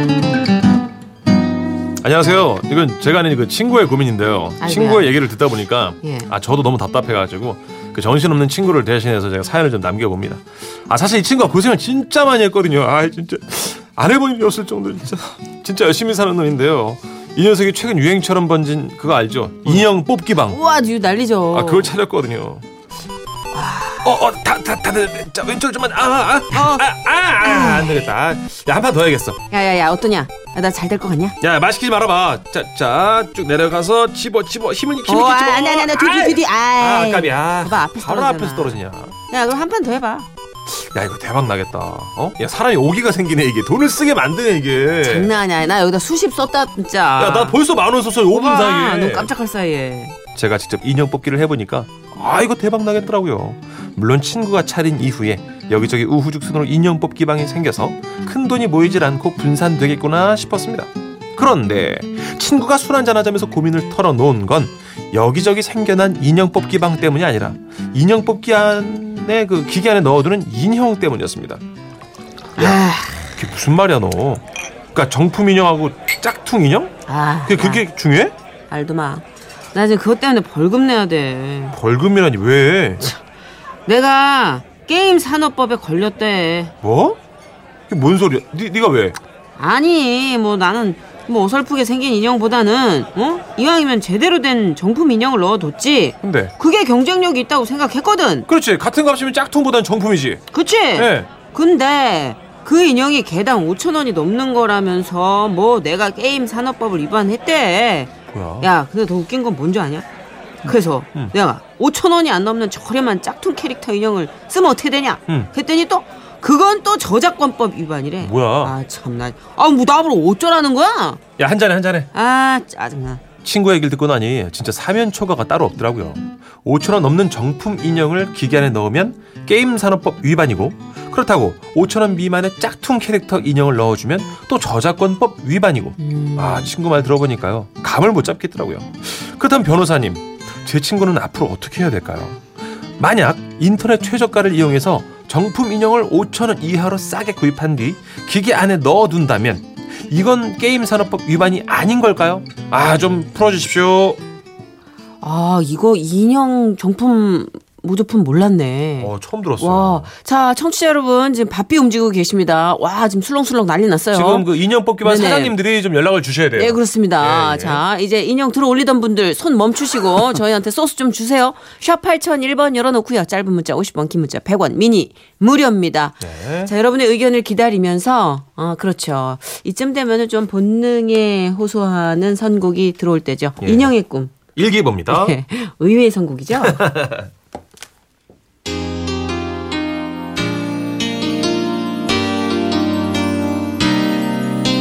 안녕하세요. 이건 제가 아닌 그 친구의 고민인데요. 아이고야. 친구의 얘기를 듣다 보니까 예. 아 저도 너무 답답해가지고 그 정신없는 친구를 대신해서 제가 사연을 좀 남겨봅니다. 아 사실 이 친구가 고생을 진짜 많이 했거든요. 아 진짜 안 해본 일이 없을 정도로 진짜 진짜 열심히 사는 놈인데요. 이 녀석이 최근 유행처럼 번진 그거 알죠? 인형 뽑기 방. 우와, 이거 난리죠. 아 그걸 찾았거든요. 아. 어어다 다 다들 자 왼쪽 좀만 아, 아아아아안 되겠다. 야한 판 더 해야겠어. 야야야, 어떠냐? 아, 나 잘 될 것 같냐? 야, 말 시키지 말아봐. 자, 자, 쭉 내려가서 집어, 집어, 힘을, 힘을 어, 집어. 아, 아니, 아니, 아니, 뒤뒤, 뒤뒤. 아이. 아, 깜이야. 봐봐, 앞에서 바로 떨어지잖아. 앞에서 떨어지냐. 야, 그럼 한 판 더 해봐. 야, 이거 대박 나겠다. 어? 야, 사람이 오기가 생기네 이게. 돈을 쓰게 만드네 이게. 장난 아니야. 나 여기다 수십 썼다, 진짜. 예. 야, 나 벌써 만 원 썼어. 5분 봐봐, 사이에. 너 깜짝할 사이에. 제가 직접 인형 뽑기를 해보니까 아, 이거 대박 나겠더라고요. 물론 친구가 차린 이후에 여기저기 우후죽순으로 인형 뽑기 방이 생겨서 큰 돈이 모이질 않고 분산되겠구나 싶었습니다. 그런데 친구가 술 한잔 하자면서 고민을 털어놓은 건 여기저기 생겨난 인형 뽑기 방 때문이 아니라 인형 뽑기 안에 그 기계 안에 넣어두는 인형 때문이었습니다. 아, 그게 무슨 말이야 너? 그러니까 정품 인형하고 짝퉁 인형? 아. 그게, 그게 중요해? 야, 알도 마. 나 지금 그것 때문에 벌금 내야 돼. 벌금이라니 왜? 내가 게임 산업법에 걸렸대. 뭐? 그게 뭔 소리야? 니, 니가 왜? 아니, 뭐 나는 뭐 어설프게 생긴 인형보다는 어? 이왕이면 제대로 된 정품 인형을 넣어뒀지. 근데 그게 경쟁력이 있다고 생각했거든. 그렇지 같은 값이면 짝퉁보단 정품이지 그치? 예. 근데 그 인형이 개당 5천 원이 넘는 거라면서 뭐 내가 게임 산업법을 위반했대. 뭐야 야, 근데 더 웃긴 건 뭔지 아냐? 그래서 음. 내가 5천 원이 안 넘는 저렴한 짝퉁 캐릭터 인형을 쓰면 어떻게 되냐? 음. 그랬더니 또 그건 또 저작권법 위반이래. 뭐야? 아 참나. 아뭐 나보러 어쩌라는 거야? 야 한 잔에 한 잔에 아 짜증나. 친구 얘기를 듣고 나니 진짜 사면 초과가 따로 없더라고요 5천 원 넘는 정품 인형을 기계 안에 넣으면 게임 산업법 위반이고 그렇다고 5천 원 미만의 짝퉁 캐릭터 인형을 넣어주면 또 저작권법 위반이고 아 친구 말 들어보니까요 감을 못 잡겠더라고요 그렇다면 변호사님 제 친구는 앞으로 어떻게 해야 될까요 만약 인터넷 최저가를 이용해서 정품 인형을 5천원 이하로 싸게 구입한 뒤 기계 안에 넣어둔다면 이건 게임산업법 위반이 아닌 걸까요? 아, 좀 풀어주십시오. 아, 이거 인형 정품 모조품 몰랐네. 어, 처음 들었어요. 와, 자, 청취자 여러분, 지금 바삐 움직이고 계십니다. 와, 지금 술렁술렁 난리 났어요. 지금 그 인형 뽑기만 네네. 사장님들이 좀 연락을 주셔야 돼요. 네, 그렇습니다. 예, 예. 자, 이제 인형 들어 올리던 분들 손 멈추시고 저희한테 소스 좀 주세요. 샵 8001번 열어놓고요. 짧은 문자 50원, 긴 문자 100원, 미니 무료입니다. 네. 자, 여러분의 의견을 기다리면서, 아, 그렇죠. 이쯤 되면은 좀 본능에 호소하는 선곡이 들어올 때죠. 예. 어? 인형의 꿈. 일기 봅니다. 네, 의외의 선곡이죠.